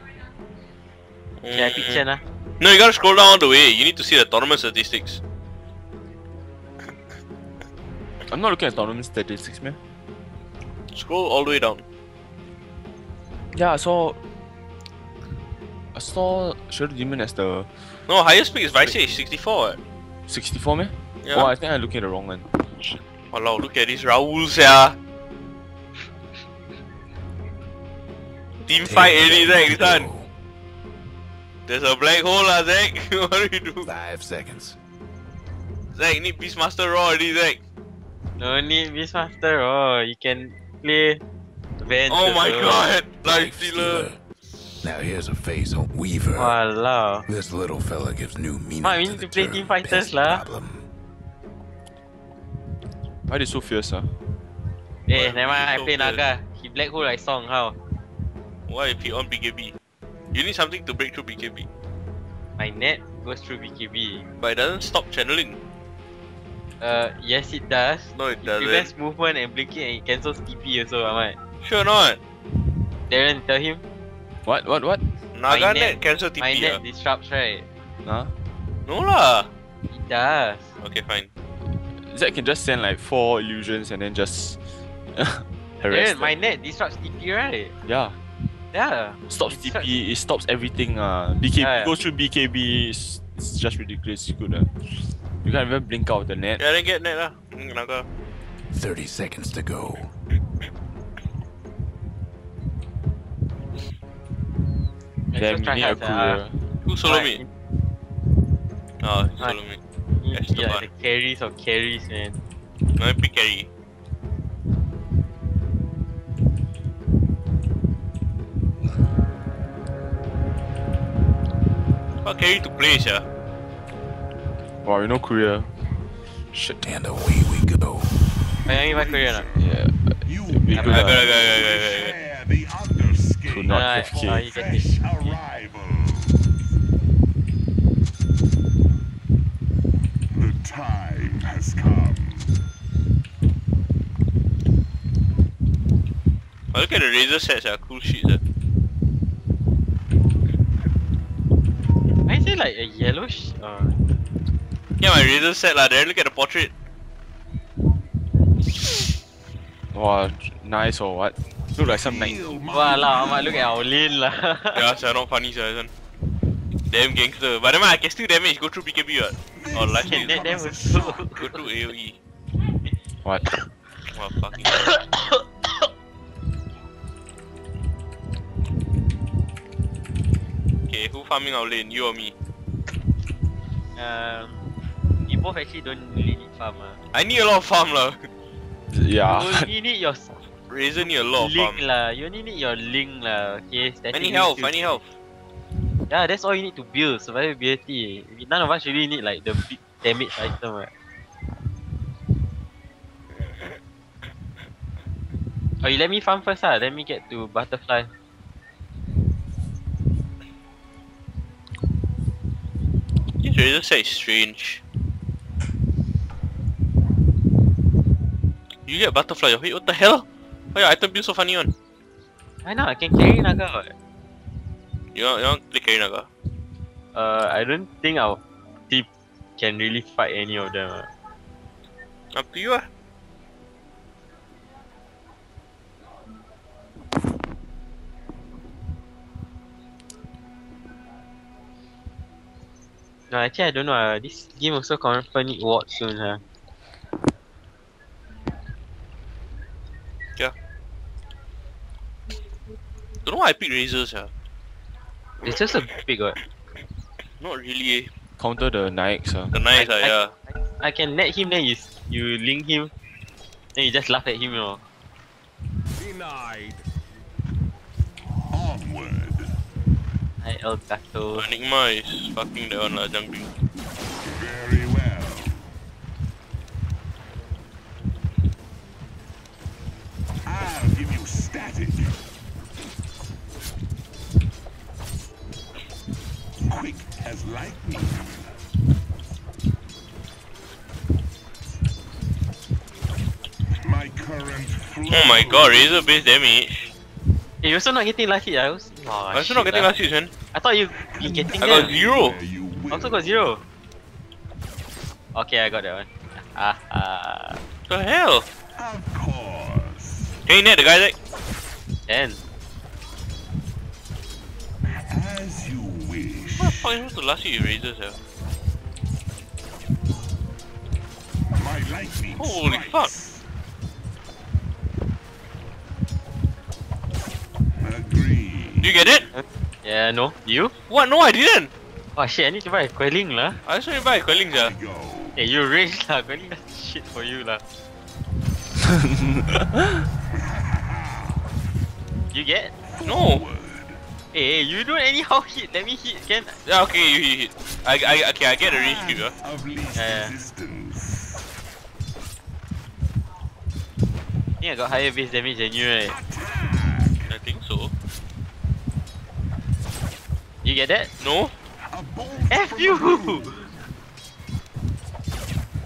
Okay, I pick Chen ah. No, you gotta scroll down all the way. You need to see the tournament statistics. I'm not looking at tournament statistics, man. Scroll all the way down. Yeah, I saw. I saw Shadow Demon as the No, highest pick is Vice 64. what? 64 man. Yeah. Oh, I think I'm looking at the wrong one. Walao, look at this Raul, sia. Team fight already, Zach, this one. There's a black hole, lah, Zach. what do you do? Five seconds. Zach, need Beastmaster Raw already, Zach. No need Beastmaster. Oh, you can play Vance. Oh my god, Life Life Stealer. Now here's a face on Weaver. Walao. This little fella gives new meaning Why, we to need the to play term Team Fighters pest lah. problem. Why they so fierce, ah? Eh, Why never mind. I play? Naga. He black hole like song. How? Why if he on BKB? You need something to break through BKB. My net goes through BKB. But it doesn't stop channeling. Uh, yes it does. No, it It doesn't. prevents movement and blinking and it cancels TP also, Ahmad. Sure not. Darren, tell him. What? What? What? Naga net- net cancel My TP. net ah. disrupts, right? Huh? No lah. It does. Okay, fine. Zach can just send like four illusions and then just harass. Darren, my them. net disrupts TP, right? Yeah. Yeah. Stops It's such- TP, it stops everything. Uh. BKB Yeah, yeah. goes through BKB, it's, it's just ridiculous. Good. Uh. You can't even blink out the net. Yeah, then get net lah. Naga. 30 seconds to go. Let's Damn, just try you need a hard, Who solo me? Oh, solo me. you need to be Esteban. like the carries of carries, man. No, I pick carry. What carry to play, sia? Wow, you know Korea. Shit. And away we go. Bayangin my career nak? Yeah. You It'd be I'm good. agak, agak. the underscape. Could not Alright, FK. oh, you get Fresh this. The time has come. Oh, look at the razor sets, sia. Cool shit, sia. Why is it like a yellowish? Uh, Yeah, my razor set lah. There, look at the portrait. Wow, nice or what? Look like some night. Feel my wow lah, Ahmad look at our lane lah. Yeah, sia, not funny, sia, this one. Damn gangster. But never mind, I can still damage. Go through BKB, what? Or like Can it. net them. Go through AoE. What? Wow, fucking. okay, who farming our lane? You or me? Um, you both actually don't really need farm ah. I need a lot of farm lah. Yeah. You only need your s- Razor need a lot of link farm. lah. You only need your link lah. Okay, I static need link health, still- I need health. Yeah, that's all you need to build survivability. None of us really need like the big damage item. Right? Oh, you let me farm first ah. Let me get to butterfly. This razor set is strange. You get butterfly, wait, what the hell? Why your item build so funny on? I know I can carry Naga. You want, you want click carry naga? Uh, I don't think our team can really fight any of them. ah. Up to you ah. No, actually I don't know. ah. This game also confirm need ward soon. Huh? Yeah. Don't know why I pick razors ah. It's just a big one. Not really eh. Counter the Nikes. Uh. The nice I- ah, I- yeah. I can net him then you you link him, then you just laugh at him, you know. Denied. Onward. I El Gato. Enigma is fucking that one lah, jumping. Very well. I'll give you static. Quick as lightning. My current flow. Oh my god, razor base damage. Eh, hey, you're also not getting lucky, hit. I was. Oh, I'm still not getting lah. last hits, man. I thought you been getting I got zero. I will. also got zero. Okay, I got that one. Ah, ah. The hell? Of course. Can you net the guy, Zach? Ten. As you wish. What the fuck is supposed to last hit with razors, yeah? My lightning Holy strikes. Get it? Yeah, no. You? What? No, I didn't. Oh shit, I need to buy a quelling lah. I just want to buy a quelling, yeah. Hey, you range lah. Quelling that's shit for you lah. You get? No. Hey, hey, you don't anyhow hit. Let me hit, can? Yeah, okay, you hit. hit. I, I, okay, I get the range creep, yeah. Yeah, yeah. I think I got higher base damage than you, right? I think so. You get that? No? F you! above.